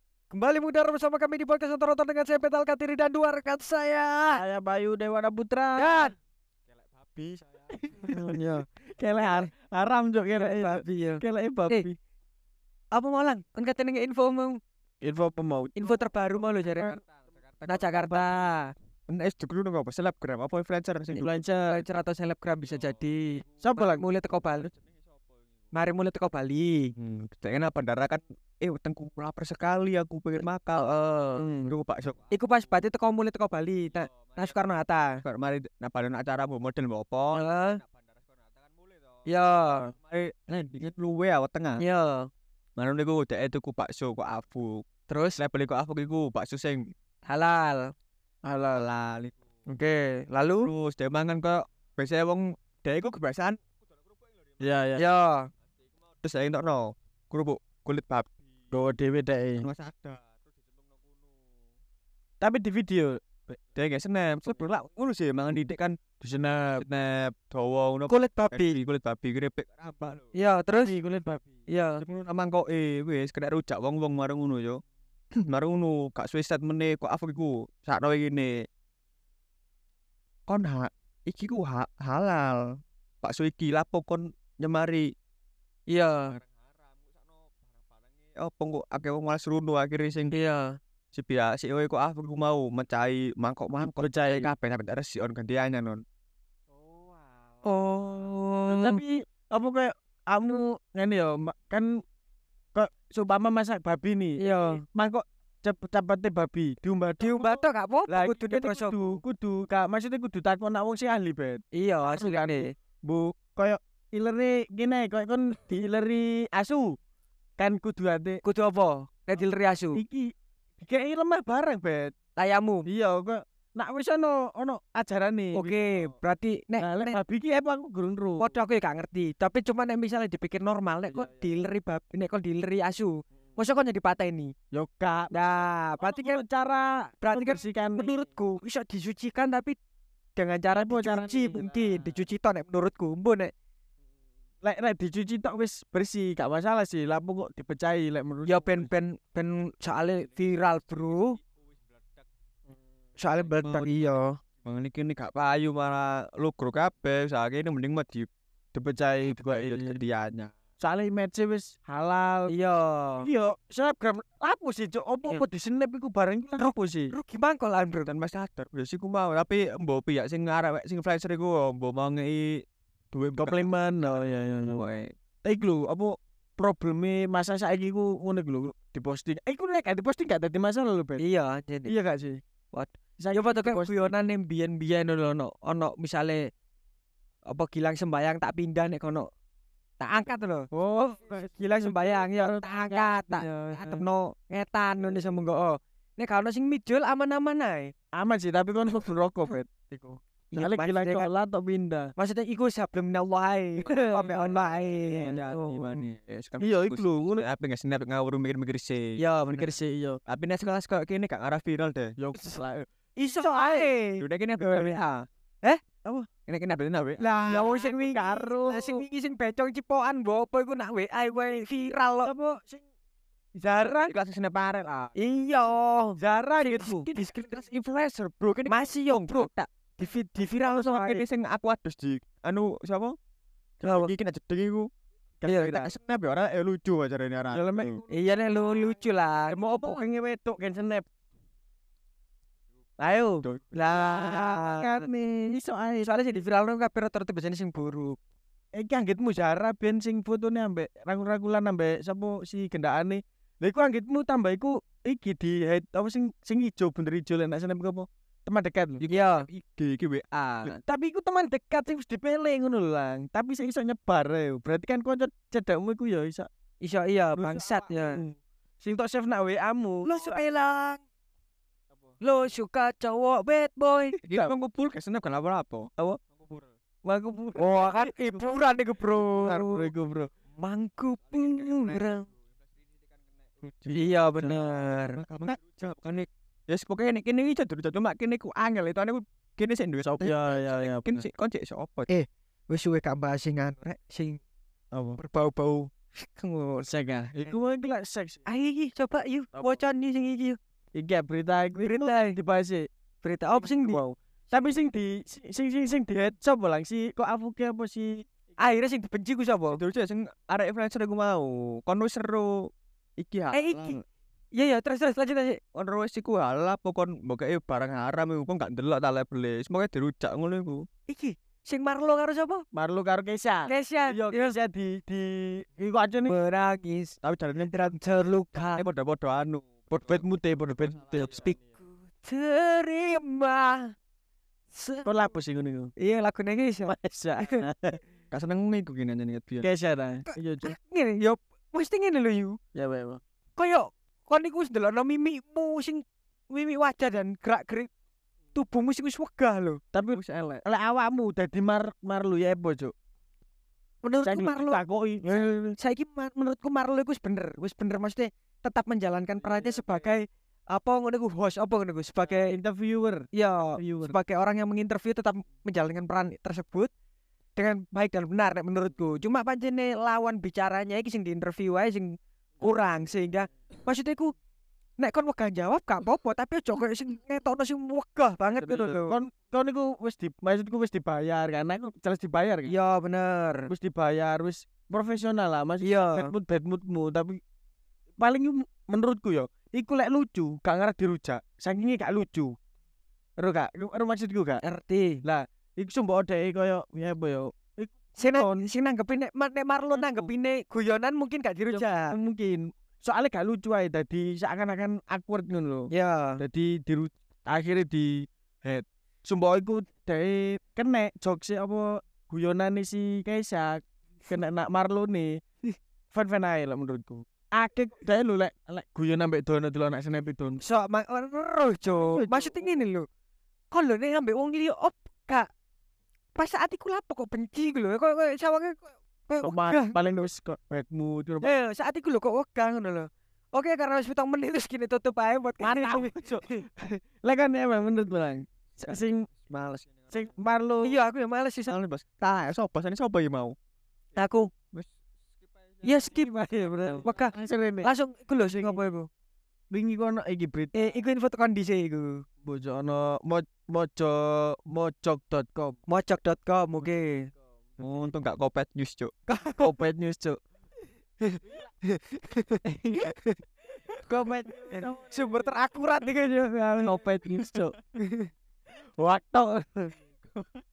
Kembali mudar bersama kami di podcast Nonton dengan saya Petal Katiri dan dua rekan saya. Saya Bayu Dewana Putra. Dan babi saya. Iya, Kelek har- haram jok kelek. babi ya. Kelek babi. Apa mau lang? Kan katanya info mau Info pemaut. info terbaru mau lo jare. Nah Jakarta. Nah, es dulu nang apa? Selebgram apa influencer sing Influencer atau selebgram bisa jadi. Siapa lagi? Mulai teko Bali. Mari mulai teko Bali. Hmm, kayaknya bandara kan eh wetengku lapar sekali aku pengen makan. Heeh. Hmm, Pak Sok. Iku pas berarti teko mulai teko Bali. Nah, nah Soekarno Hatta. Mari nah pada acara mbok model mbok apa? Heeh. Ya, Mari landingnya luwe awet tengah. ya. Mana niku dek tuku bakso kok afu. Terus Level kok afu iku bakso sing halal. halal. Oke, lalu Terus dia mangan kok biasanya wong dia iku kebiasaan. Iya, ya Terus saya no kerupuk kulit babi. Dek. Nggak sadar. Tapi di video Dia nggak snap. Sebelum lah ngono sih mangan didik kan di snap, snap, dawa ngono. kulit babi. kulit babi keripik apa. Ya, terus kulit babi. ya. Ngono amang kok eh wis kena rujak wong-wong marang ngono yo. marang ngono gak suwe set meneh kok aku iku sakno ngene. Kon ha iki ku ha halal. Bakso iki lapo kon nyemari Iya, apa kok akeh wong malah seruno akhirnya sing iya. si biasa oh kok aku ku mau mencai mangkok mangkok Percaya. kabeh sampe ada si on gantiannya non Oh, Tapi apa kayak kamu ngene ya kan kok seumpama masak babi nih. iya. Mangkok cepet-cepete babi diumbah Diubah tok gak apa-apa Lah kudu kudu kudu kak maksudnya kudu takon nak wong sing ahli bet. Iya, asli kan. Bu koyo ileri gini koyo kon diileri asu. Kan kudu ate Kudu apa? Nek dileri asu. iki dikei lemah bareng bet. Tayamu. Iya kok nak wis ono ono ajarane. Oke, berarti nek Nah, nek babi ki apa aku gurung ro. Padha aku ya gak ngerti, tapi cuma nek misalnya dipikir normal nek kok Iya, iya. dileri babi, nek kok dileri asu. Masa kok jadi pateni? Yo kak. Nah, berarti kan cara berarti kan menurutku bisa disucikan tapi dengan cara dicuci mungkin dicuci tok nek menurutku. Mbok nek lek lek dicuci tok wis bersih gak masalah sih. Lampu kok dipecahi lek menurut ya ben ben ben soalnya viral, Bro. Soalnya meledak iya. mangan iki nih gak payu malah lugro kabeh. Saiki ini mending mah di dipecahi buka dipecahi sedianya. Soalnya image wis halal. Iya. iya snapgram lapo sih cok opo opo di snap iku bareng lapo sih. Rugi mangkolan, Bro. dan mas sadar udah sih ku mau. Tapi mbok pihak sing ngarep sing influencer iku mbok mau ngei duwe komplimen oh iya iya iya tapi lho apa probleme masa saiki ku ngono lho diposting eh iku nek diposting gak dadi masalah lho bet Iya, jadi. iya gak sih What? Saiki Ya padha diposting. guyonan yang biyen-biyen ono ono ono misale apa gilang sembayang tak pindah nek kono tak angkat lho. oh Gilang sembayang ya tak angkat tak Iya, iya. atepno ngetan ngono iso mengko. oh. Nek kalau sing mijul aman-aman ae. aman sih tapi kon rokok bet iku Iya, Soalnya gila kan- sholat atau pindah Maksudnya iku sebelum minallah ae. Sampai ono ae. Oh. Iya, iku lho, ngono. Tapi nggak snap ngawur mikir-mikir sih. Ya mikir sih iya Tapi nek kelas kok kene gak ngarah viral deh. yo lah Iso ae. Udah kene WA. Eh? Apa? Kene kene update WA. Lah, Ya, wong sing wingi karo. Lah sing wingi sing becong cipokan mbok apa iku nak WA wae viral kok. apa sing Zara Kelas snap parel ah. Iya. Zara gitu di influencer, Bro. Masih yo, Bro. Tak. Di di viral sama kene sing aku adus di anu siapa? Kenapa? Iki kena jedeng iku. Iya, kita snap ya ora eh lucu acarane ora. Dalam mek- Iya nek lu lucu lah. mau apa kenge wedok kan snap ayo. Lah, nih iso ae soalnya sih di viral nang kabeh rata-rata sing buruk. iki anggitmu Zara ben sing fotone ambek rangkul-rangkulan ambek sapa si gendakane lha iku anggitmu tambah iku iki di head apa sing sing ijo bener ijo lek nek snap apa teman dekat lho Iya. IG iki WA. tapi iku teman dekat sing wis dipele ngono lho lang tapi sing iso nyebar ae berarti kan kanca cedakmu iku ya iso Iso iya bangsat ya. sing tok save nak WA-mu Lo sepelang. Lo suka cowok bad boy. Iki kan ngumpul ke snap kan apa-apa. Apa? Ngumpul. Mangku Wah kan hiburan iku, Bro. bro iku bro Mangku pura. Iya bener. Jawab kan nek ya yes, pokoknya nek kene iki jadur cuma kene ku angel itu ane kene sing duwe sapa. ya ya ya Kene sik kon cek. Eh. Wis suwe gak bahas sing anu rek sing apa berbau-bau Kamu Sek ah. Iku mah iku lek seks. Ayo iki coba yuk wacan nih sing iki yuk. Iki ya, berita Berita. dibahas sih. Berita apa sing di. Tapi sing di sing sing sing di head sapa lang si kok afuke apa si akhirnya sing dibenci ku sapa? Ya sing arek influencer aku mau. Kon seru iki halal. Eh, iki. Iya ya terus terus lanjut aja. Kon wis iku halal apa kon mbokake barang haram iku gak ndelok ta label. Semoga dirujak ngono iku. Iki sing Marlo karo sapa? Marlo karo Kesha. Kesha. Iya, Kesha di di iku aja nih. Berangis Tapi jarane terluka. eh padha-padha anu. E, padha bad mood. Speak. Terima. Kok lapo sih ngono iku? Iya lagunya Kesha. Kesha. Gak seneng gue gini biar. Kesha ta. Iya. Ngene yo mesti ngene lho yu. Ya wae. wae. Kon iku wis ndelokno mimikmu sing mimik wajah dan gerak-gerik tubuhmu sing wis wegah lho. Tapi Wis elek. lek awakmu dadi mar marlu ya apa, Cuk? Menurutku Marlo takoki. saiki ma- menurutku Marlo iku wis bener, wis bener maksudnya tetap menjalankan perannya sebagai apa ngono iku host apa ngono iku sebagai interviewer. ya Viewer. sebagai orang yang menginterview tetap menjalankan peran tersebut dengan baik dan benar nek menurutku. Cuma pancene lawan bicaranya iki sing diinterview ae sing kurang sehingga maksudnya iku nek kon wegah jawab gak apa-apa tapi ojo koyo sing ngetokno sing wegah banget gitu lho. Kon kon iku wis di maksudku wis dibayar kan. Aku jelas dibayar kan. Iya bener. Wis dibayar, wis profesional lah Mas. Iya. Bad mood bad moodmu tapi paling menurutku yo iku lek lucu gak ngarep dirujak. Saking gak lucu. Ero gak? Ero maksudku gak? Ngerti. Iku sumpah dhek koyo ya apa yo. Sing nang- sing nanggepin nek, nek Marlo nanggepine guyonan mungkin gak dirujak. Mungkin soalnya gak lucu aja tadi seakan-akan awkward ngono lho. Ya. Jadi di akhirnya di head. Sumpah iku dhek kena jokes apa guyonane si Kesha kena nak nih. Fan-fan ae lah menurutku. Akeh dhek lho lek lek guyon ambek dono dulu anak snap don. So, mak ero, Cuk. Maksudnya ngene lho. Kon lho nek ambek wong liya op gak pas saat iku lapo kok benci ku lho. Kok kok sawange kok paling wis kok mood. terus Eh, saat iku lho kok wegah ngono lho. Oke, karena wis 7 menit terus gini tutup ae buat Cuk. Lek kan emang menurut bilang sing Males. sing Marlo Iya, aku ya males sih. Males bos. Tah, sopo sane sopo ya mau. Aku. Wis Ya skip. ya bener. Wegah. Langsung ini. Langsung iku lho sing apa iku? Wingi kono iki Brit. Eh, iku info kondisi iku. Bojo ono mo mojo mojok.com. Mocok.com oke. untung gak kopet news, Cuk. Kopet news, Cuk. Kopet Sumber terakurat iki yo. Kopet news, Cuk. Waktu.